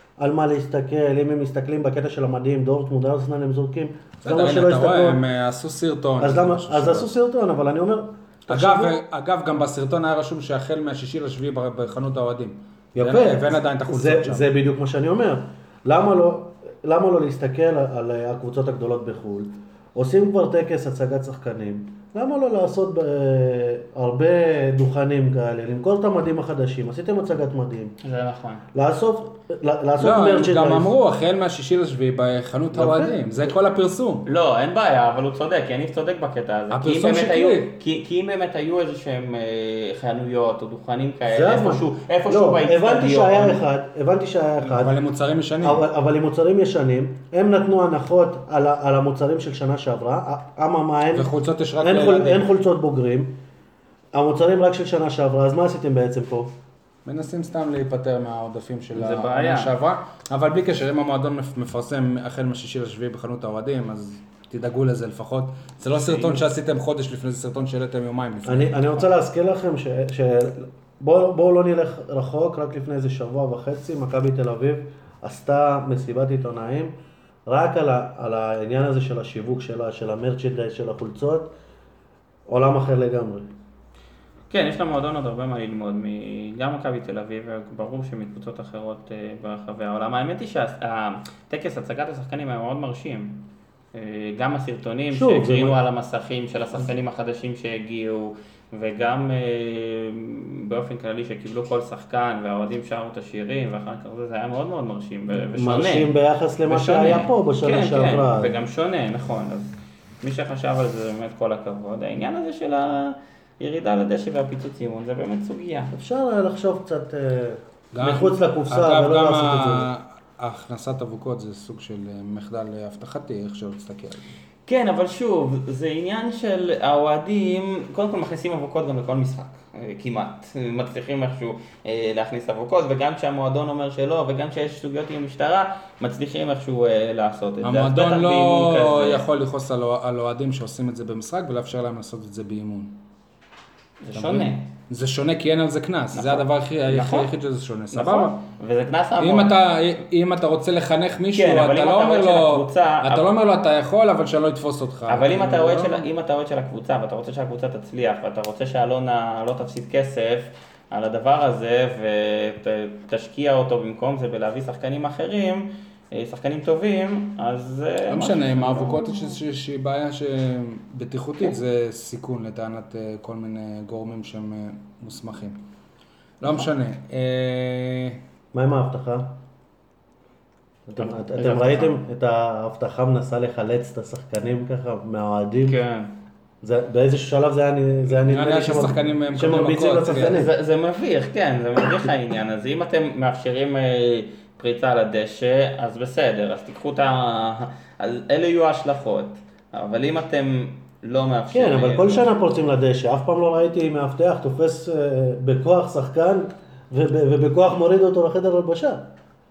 על מה להסתכל, אם הם מסתכלים בקטע של המדים, דורטמונד, ארסנל הם זורקים, בסדר, הנה, אתה רואה, הם אה, עשו סרטון. אז למה, משהו אז שלא. עשו סרטון, אבל אני אומר, אגב, אה, תחשבו- אגב, גם בסרטון היה רשום שהחל מהשישי לשביעי ב- בחנות האוהדים. יפה. ואין- ואין עדיין את זה- החולצות שם. זה בדיוק מה שאני אומר. למה לא, אה, למה לא להסתכל על על הקבוצות הגדולות בחו"ל? עושים כבר טקס הצגת שחקנים, למה לא לעשות אה, הרבה דוכנים כאלה, למכור את המדים החדשים, עשיתם הצגת מדים, זה נכון. לאסוף, לא- לעשות לא, הם גם מרצ'נדייז. אמרו, החל מהשישי לשביעי בחנות יפה. האוהדים, זה כל הפרסום. לא, אין בעיה, אבל הוא צודק, יניב צודק בקטע הזה. כי אם הפרסום באמת שקרי. היו- כי כי אם באמת היו איזה שהם אה, חנויות או דוכנים זה כאלה, הזמן. איפשהו, איפשהו לא, הבנתי באיצטדיון. שהיה אחד, הבנתי שהיה אחד, אבל הם מוצרים ישנים. אבל, אבל עם מוצרים ישנים, הם נתנו הנחות על, ה- על המוצרים של שנה שעברה, א- אממה אין, וחולצות יש רק אין, חול, לילדים. אין חולצות בוגרים, המוצרים רק של שנה שעברה, אז מה עשיתם בעצם פה? מנסים סתם להיפטר מהעודפים של זה בעיה. שעברה, אבל בלי קשר, אם המועדון מפ- מפרסם החל מהשישי לשביעי בחנות האוהדים, אז תדאגו לזה לפחות. זה לא סרטון שעשיתם חודש לפני, זה סרטון שהעליתם יומיים לפני. אני, אני רוצה להזכיר לכם ש... ש... בואו בוא לא נלך רחוק, רק לפני איזה שבוע וחצי, מכבי תל אביב עשתה מסיבת עיתונאים רק על, ה, על העניין הזה של השיווק שלה, של המרצ'נדייז, של החולצות, עולם אחר לגמרי. כן, יש למועדון עוד הרבה מה ללמוד, מ- גם מכבי תל אביב, ברור שמקבוצות אחרות אה, ברחבי העולם. האמת היא שהטקס הצגת השחקנים היה מאוד מרשים. אה, גם הסרטונים שוב, זה שהקרינו מה- על המסכים של השחקנים החדשים שהגיעו, וגם אה, באופן כללי שקיבלו כל שחקן, והאוהדים שרו את השירים, ואחר כך זה, זה היה מאוד מאוד מרשים ו- ושונה. מרשים ביחס למה ושונה. שהיה פה בשנה כן, שעברה. כן, וגם שונה, נכון. אז מי שחשב על זה, באמת כל הכבוד. העניין הזה של הירידה לדשא והפיצוץ אימון, זה באמת סוגיה. אפשר היה לחשוב קצת אה, גם- מחוץ לקופסה אגב, ולא גם לעשות את זה. ה- הכנסת אבוקות זה סוג של אה, מחדל אה, אבטחתי, איך שלא תסתכל. כן, אבל שוב, זה עניין של האוהדים, קודם כל מכניסים אבוקות גם לכל משחק, אה, כמעט. מצליחים איכשהו אה, להכניס אבוקות, וגם כשהמועדון אומר שלא, וגם כשיש סוגיות עם המשטרה, מצליחים איכשהו אה, לעשות את זה. אז המועדון בטח לא באימון כזה. יכול לכעוס על אוה- על אוהדים שעושים את זה במשחק ולאפשר להם לעשות את זה באימון. זה אתה שונה. מבין? זה שונה כי אין על זה קנס, זה הדבר הכי נכון. היחיד שזה שונה, סבבה? נכון. וזה קנס אם המון. אתה, אם אתה רוצה לחנך מישהו, כן, אבל אתה אם לא אתה אומר אוהד של לו, הקבוצה, אתה אבל- לא אומר לו אתה יכול, אבל שאני לא אתפוס אותך. אבל אם אתה לא- אוהד של, אם אתה אוהד של הקבוצה, ואתה רוצה שהקבוצה תצליח, ואתה רוצה שאלונה לא תפסיד כסף על הדבר הזה, ותשקיע אותו במקום זה בלהביא שחקנים אחרים, אה, שחקנים טובים, אז... אה, לא משהו משנה, עם שלא- האבוקות יש איזושהי בעיה כן. שבטיחותית זה סיכון לטענת אה, כל מיני גורמים שהם אה, מוסמכים. לא נכון. משנה. אה, מה עם ההבטחה? אתם, את אתם ההבטחה. ראיתם את ההבטחה מנסה לחלץ את השחקנים ככה מהאוהדים? כן. זה- באיזשהו שלב זה היה נ- זה היה נדמה נראה לי שהשחקנים הם שמר- מקבלים שמרביצים מכות, כן. לשחקנים. זה, זה מביך, כן, זה מביך העניין הזה. אם אתם מאפשרים אה, פריצה על הדשא, אז בסדר, אז תיקחו את ה... אז אלה יהיו ההשלכות. אבל אם אתם לא מאפשרים... כן, אבל כל שנה פורצים לדשא, אף פעם לא ראיתי מאבטח תופס אה, בכוח שחקן וב- ובכוח מוריד אותו לחדר הלבשה.